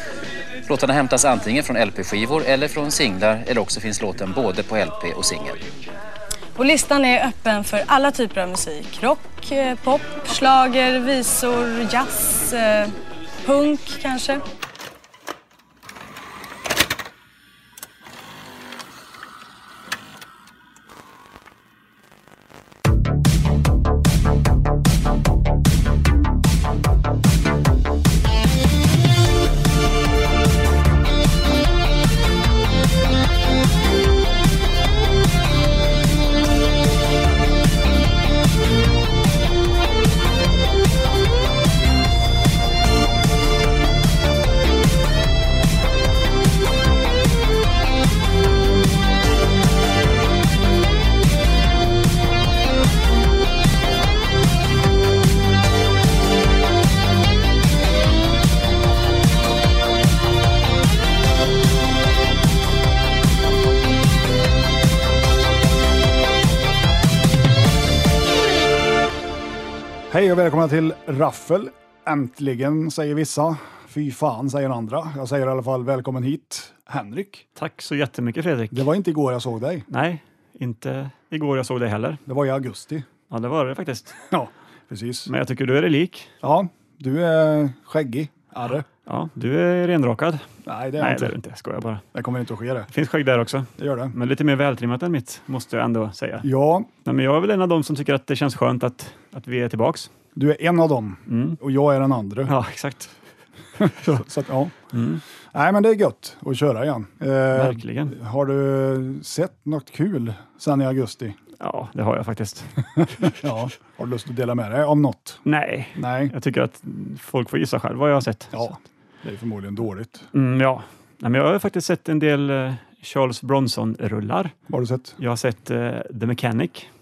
Låtarna hämtas antingen från LP-skivor eller från singlar eller också finns låten både på LP och singel. Och listan är öppen för alla typer av musik. Rock, eh, pop, schlager, visor, jazz, eh, punk kanske. Hej och välkomna till Raffel. Äntligen säger vissa. Fy fan säger andra. Jag säger i alla fall välkommen hit, Henrik. Tack så jättemycket Fredrik. Det var inte igår jag såg dig. Nej, inte igår jag såg dig heller. Det var i augusti. Ja, det var det faktiskt. Ja, precis. Men jag tycker du är det lik. Ja, du är skäggig. Arre. Ja, du är renrakad. Nej, det är jag Nej, det inte. är du inte. Jag skojar bara. Det kommer inte att ske det. Det finns skägg där också. Det gör det. Men lite mer vältrimmat än mitt, måste jag ändå säga. Ja, Nej, men jag är väl en av dem som tycker att det känns skönt att, att vi är tillbaks. du är en av dem Mm. och jag är den andra. Ja, exakt. Så att, ja. Mm. Nej, men det är gött att köra igen. Eh, Verkligen. har du sett något kul sedan i augusti? Ja, det har jag faktiskt. Ja. Har du lust att dela med dig om något? Nej, Nej. jag tycker att folk får gissa själv vad jag har sett. Ja, det är förmodligen dåligt. Mm, ja. Nej, men jag har faktiskt sett en del eh, Charles Bronson-rullar. Vad har du sett? Jag har sett eh, The Mechanic.